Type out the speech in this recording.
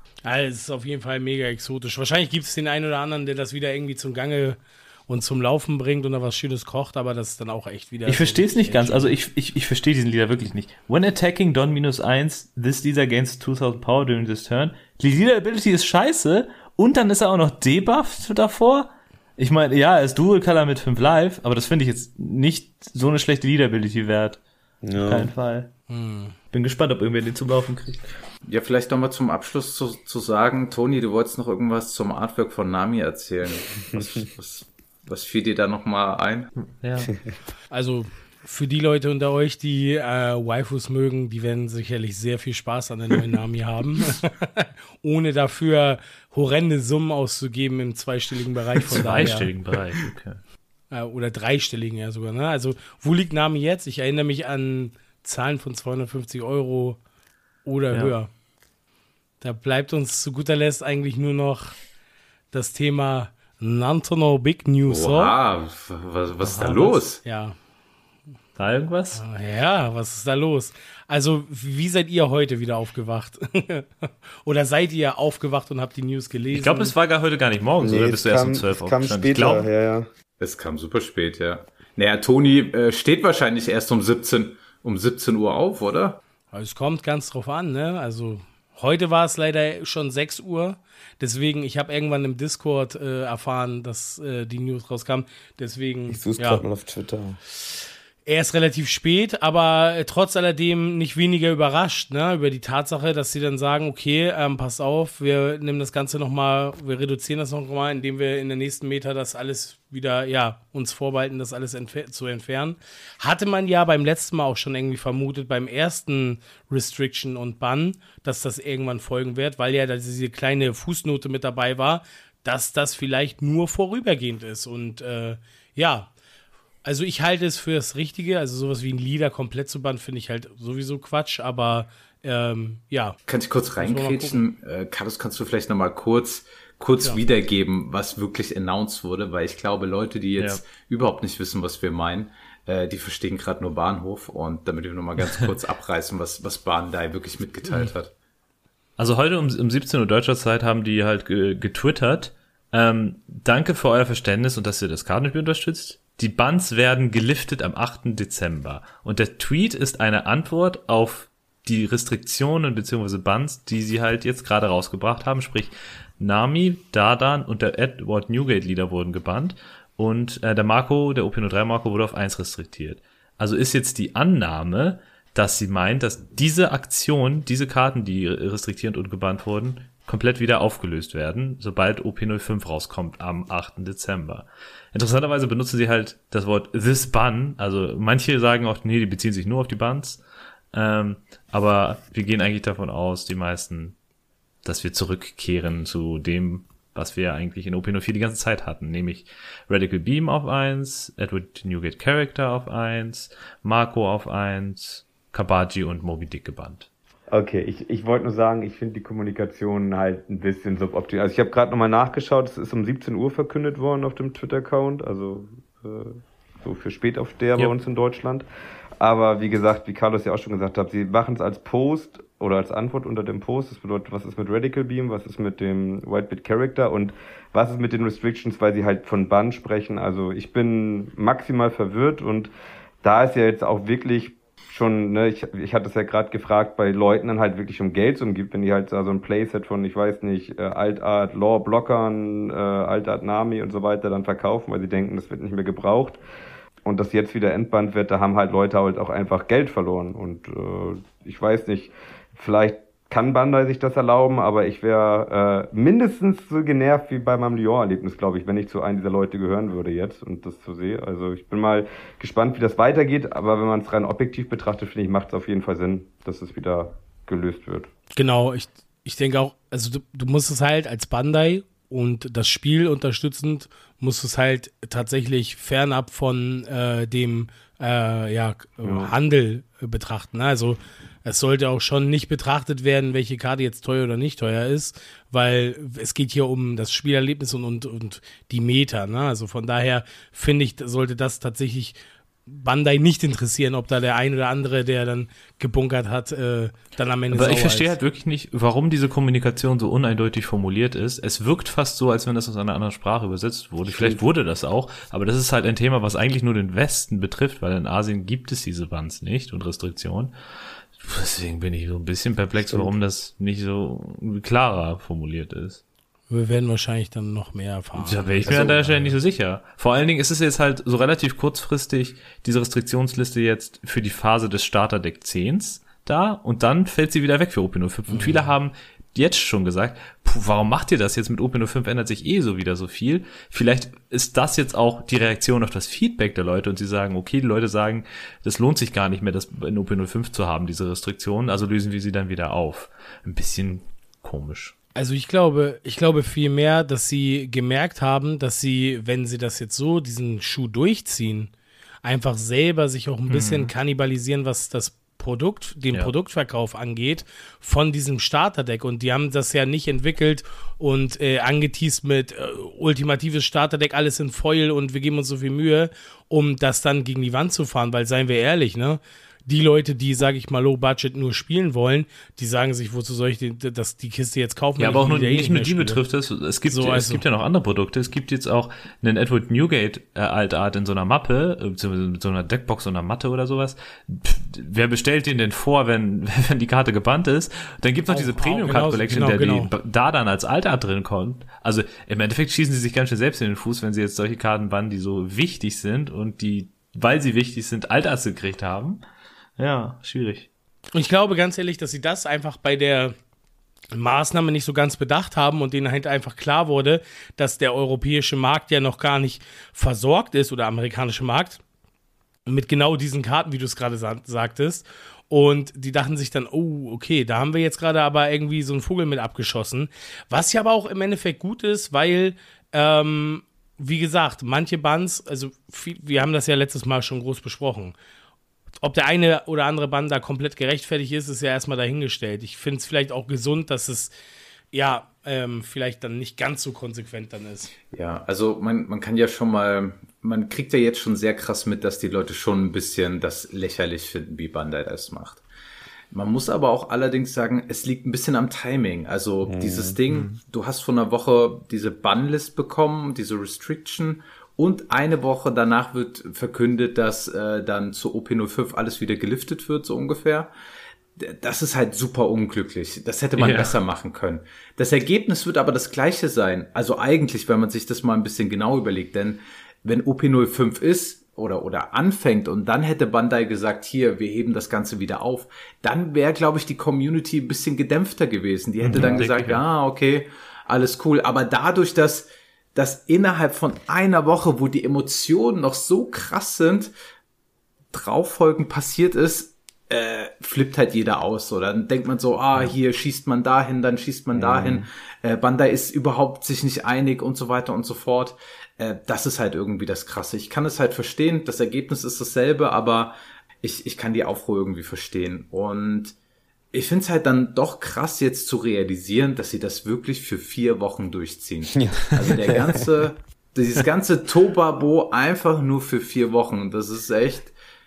Also, es ist auf jeden Fall mega exotisch. Wahrscheinlich gibt es den einen oder anderen, der das wieder irgendwie zum Gange und zum Laufen bringt und da was Schönes kocht, aber das ist dann auch echt wieder. Ich so verstehe es nicht ganz, also ich, ich, ich verstehe diesen Leader wirklich nicht. When attacking Don minus 1, this Leader gains 2000 Power during this turn. Die Leader Ability ist scheiße und dann ist er auch noch debufft davor. Ich meine, ja, er ist Dual Color mit 5 Live, aber das finde ich jetzt nicht so eine schlechte Leader Ability wert. ja. Kein Fall. Bin gespannt, ob irgendwer den zum Laufen kriegt. Ja, vielleicht nochmal zum Abschluss zu, zu sagen, Toni, du wolltest noch irgendwas zum Artwork von Nami erzählen. Was, was, was fiel dir da nochmal ein? Ja. Also für die Leute unter euch, die äh, Waifus mögen, die werden sicherlich sehr viel Spaß an der neuen Nami haben. Ohne dafür horrende Summen auszugeben im zweistelligen Bereich von daher. Zweistelligen Bereich, okay. Äh, oder dreistelligen ja sogar. Ne? Also wo liegt Nami jetzt? Ich erinnere mich an Zahlen von 250 Euro oder Ja. höher. Da bleibt uns zu guter Letzt eigentlich nur noch das Thema Nantono Big News. so. Oha, was, was ist da los? Ja, Da irgendwas? Ja, was ist da los? Also, wie seid ihr heute wieder aufgewacht? oder seid ihr aufgewacht und habt die News gelesen? Ich glaube, es war gar heute gar nicht morgens, oder es bist du erst kam, um 12 es kam aufgestanden? Ich später, glaub, ja, ja. Es kam super spät, ja. Naja, Toni äh, steht wahrscheinlich erst um 17, um 17 Uhr auf, oder? Es kommt ganz drauf an, ne? Also, heute war es leider schon 6 Uhr. Deswegen, ich habe irgendwann im Discord äh, erfahren, dass äh, die News rauskam. Deswegen, Ich suche ja, gerade mal auf Twitter. Er ist relativ spät, aber trotz alledem nicht weniger überrascht, ne, über die Tatsache, dass sie dann sagen, okay, ähm, pass auf, wir nehmen das Ganze nochmal, wir reduzieren das nochmal, indem wir in der nächsten Meter das alles wieder, ja, uns vorbehalten, das alles entfer zu entfernen. Hatte man ja beim letzten Mal auch schon irgendwie vermutet, beim ersten Restriction und Bann, dass das irgendwann folgen wird, weil ja da diese kleine Fußnote mit dabei war, dass das vielleicht nur vorübergehend ist und, äh, ja, also ich halte es für das Richtige. Also sowas wie ein Lieder komplett zu bannen, finde ich halt sowieso Quatsch. Aber ähm, ja, Kann ich kurz reinkrätschen? Äh, Carlos, kannst du vielleicht nochmal kurz, kurz Ja. wiedergeben, was wirklich announced wurde? Weil ich glaube, Leute, die jetzt Ja. überhaupt nicht wissen, was wir meinen, äh, die verstehen gerade nur Bahnhof. Und damit wir nochmal ganz kurz abreißen, was, was Bandai wirklich mitgeteilt hat. Also heute um, um 17 Uhr deutscher Zeit haben die halt ge getwittert. Ähm, danke für euer Verständnis und dass ihr das Kartenspiel unterstützt. Die Bans werden geliftet am 8. Dezember. Und der Tweet ist eine Antwort auf die Restriktionen bzw. Bans, die sie halt jetzt gerade rausgebracht haben. Sprich, Nami, Dardan und der Edward Newgate Leader wurden gebannt. Und äh, der Marco, der OP03 Marco, wurde auf 1 restriktiert. Also ist jetzt die Annahme, dass sie meint, dass diese Aktion, diese Karten, die restriktierend und gebannt wurden, komplett wieder aufgelöst werden, sobald OP05 rauskommt am 8. Dezember. Interessanterweise benutzen sie halt das Wort this bun, also manche sagen auch, nee, die beziehen sich nur auf die Buns, ähm, aber wir gehen eigentlich davon aus, die meisten, dass wir zurückkehren zu dem, was wir eigentlich in OP04 die ganze Zeit hatten, nämlich Radical Beam auf 1, Edward Newgate Character auf 1, Marco auf 1, Kabaji und Moby Dick gebannt. Okay, ich, ich wollte nur sagen, ich finde die Kommunikation halt ein bisschen suboptimal. Also ich habe gerade nochmal nachgeschaut, es ist um 17 Uhr verkündet worden auf dem Twitter-Account, also äh, so für Spätaufsteher ja. bei uns in Deutschland. Aber wie gesagt, wie Carlos ja auch schon gesagt hat, sie machen es als Post oder als Antwort unter dem Post. Das bedeutet, was ist mit Radical Beam, was ist mit dem Whitebit Character und was ist mit den Restrictions, weil sie halt von Bann sprechen. Also ich bin maximal verwirrt und da ist ja jetzt auch wirklich schon, ne, ich, ich hatte es ja gerade gefragt, bei Leuten dann halt wirklich um Geld umgibt, wenn die halt so ein Playset von, ich weiß nicht, äh, Altart Law Blockern, äh, Altart Nami und so weiter dann verkaufen, weil sie denken, das wird nicht mehr gebraucht. Und das jetzt wieder entbannt wird, da haben halt Leute halt auch einfach Geld verloren. Und äh, ich weiß nicht, vielleicht kann Bandai sich das erlauben, aber ich wäre äh, mindestens so genervt wie bei meinem Lyon-Erlebnis, glaube ich, wenn ich zu einem dieser Leute gehören würde jetzt und das zu sehe. Also ich bin mal gespannt, wie das weitergeht, aber wenn man es rein objektiv betrachtet, finde ich, macht es auf jeden Fall Sinn, dass es wieder gelöst wird. Genau, ich, ich denke auch, also du, du musst es halt als Bandai und das Spiel unterstützend musst es halt tatsächlich fernab von äh, dem äh, ja, ja, Handel betrachten. Also es sollte auch schon nicht betrachtet werden, welche Karte jetzt teuer oder nicht teuer ist, weil es geht hier um das Spielerlebnis und, und, und die Meta. Ne? Also von daher finde ich, sollte das tatsächlich Bandai nicht interessieren, ob da der ein oder andere, der dann gebunkert hat, äh, dann am Ende Aber ich verstehe halt wirklich nicht, warum diese Kommunikation so uneindeutig formuliert ist. Es wirkt fast so, als wenn das aus einer anderen Sprache übersetzt wurde. Vielleicht wurde das auch, aber das ist halt ein Thema, was eigentlich nur den Westen betrifft, weil in Asien gibt es diese Bands nicht und Restriktionen. Deswegen bin ich so ein bisschen perplex, Stimmt. warum das nicht so klarer formuliert ist. Wir werden wahrscheinlich dann noch mehr erfahren. Da wäre ich mir also, an der Stelle nicht so sicher. Vor allen Dingen ist es jetzt halt so relativ kurzfristig diese Restriktionsliste jetzt für die Phase des Starterdeck 10s da und dann fällt sie wieder weg für OP05. Und mhm. viele haben jetzt schon gesagt, puh, warum macht ihr das jetzt mit OP05 ändert sich eh so wieder so viel. Vielleicht ist das jetzt auch die Reaktion auf das Feedback der Leute und sie sagen, okay, die Leute sagen, das lohnt sich gar nicht mehr, das in OP05 zu haben, diese Restriktionen, also lösen wir sie dann wieder auf. Ein bisschen komisch. Also ich glaube, ich glaube viel mehr, dass sie gemerkt haben, dass sie, wenn sie das jetzt so, diesen Schuh durchziehen, einfach selber sich auch ein bisschen mhm. kannibalisieren, was das Produkt, den ja. Produktverkauf angeht, von diesem Starterdeck. Und die haben das ja nicht entwickelt und äh, angeteased mit äh, ultimatives Starterdeck, alles in Foil und wir geben uns so viel Mühe, um das dann gegen die Wand zu fahren, weil seien wir ehrlich, ne? Die Leute, die, sage ich mal, Low Budget nur spielen wollen, die sagen sich, wozu soll ich die, das, die Kiste jetzt kaufen? Ja, aber auch nur, nicht nur die betrifft es. Es gibt, so, also. es gibt ja noch andere Produkte. Es gibt jetzt auch einen Edward Newgate äh, Altart in so einer Mappe, äh, beziehungsweise mit so einer Deckbox und einer Matte oder sowas. Pff, wer bestellt den denn vor, wenn, wenn die Karte gebannt ist? Dann gibt es noch diese Premium Card Collection, genau, der genau. Die, da dann als Altart drin kommt. Also im Endeffekt schießen sie sich ganz schön selbst in den Fuß, wenn sie jetzt solche Karten bannen, die so wichtig sind und die, weil sie wichtig sind, Altarts gekriegt haben. Ja, schwierig. Und ich glaube ganz ehrlich, dass sie das einfach bei der Maßnahme nicht so ganz bedacht haben und denen halt einfach klar wurde, dass der europäische Markt ja noch gar nicht versorgt ist oder amerikanische Markt mit genau diesen Karten, wie du es gerade sa sagtest. Und die dachten sich dann, oh, okay, da haben wir jetzt gerade aber irgendwie so einen Vogel mit abgeschossen. Was ja aber auch im Endeffekt gut ist, weil, ähm, wie gesagt, manche Bands, also wir haben das ja letztes Mal schon groß besprochen ob der eine oder andere Band da komplett gerechtfertigt ist, ist ja erstmal dahingestellt. Ich finde es vielleicht auch gesund, dass es ja ähm, vielleicht dann nicht ganz so konsequent dann ist. Ja, also man, man kann ja schon mal, man kriegt ja jetzt schon sehr krass mit, dass die Leute schon ein bisschen das lächerlich finden, wie Bandai das macht. Man muss aber auch allerdings sagen, es liegt ein bisschen am Timing. Also mhm. dieses Ding, mhm. du hast vor einer Woche diese Bannlist bekommen, diese Restriction und eine Woche danach wird verkündet, dass äh, dann zu OP05 alles wieder geliftet wird, so ungefähr. Das ist halt super unglücklich. Das hätte man ja. besser machen können. Das Ergebnis wird aber das gleiche sein. Also eigentlich, wenn man sich das mal ein bisschen genau überlegt, denn wenn OP05 ist oder, oder anfängt und dann hätte Bandai gesagt, hier, wir heben das Ganze wieder auf, dann wäre, glaube ich, die Community ein bisschen gedämpfter gewesen. Die hätte Mhm, dann gesagt, ja. ja, okay, alles cool. Aber dadurch, dass, dass innerhalb von einer Woche, wo die Emotionen noch so krass sind, drauffolgen passiert ist, äh, flippt halt jeder aus. Oder dann denkt man so, ah, hier schießt man dahin, dann schießt man dahin. Äh, Bandai ist überhaupt sich nicht einig und so weiter und so fort. Äh, das ist halt irgendwie das Krasse. Ich kann es halt verstehen, das Ergebnis ist dasselbe, aber ich, ich kann die Aufruhr irgendwie verstehen. Und ich finde es halt dann doch krass jetzt zu realisieren, dass sie das wirklich für vier Wochen durchziehen. Also der ganze, dieses ganze Tobabo einfach nur für vier Wochen. Das ist echt.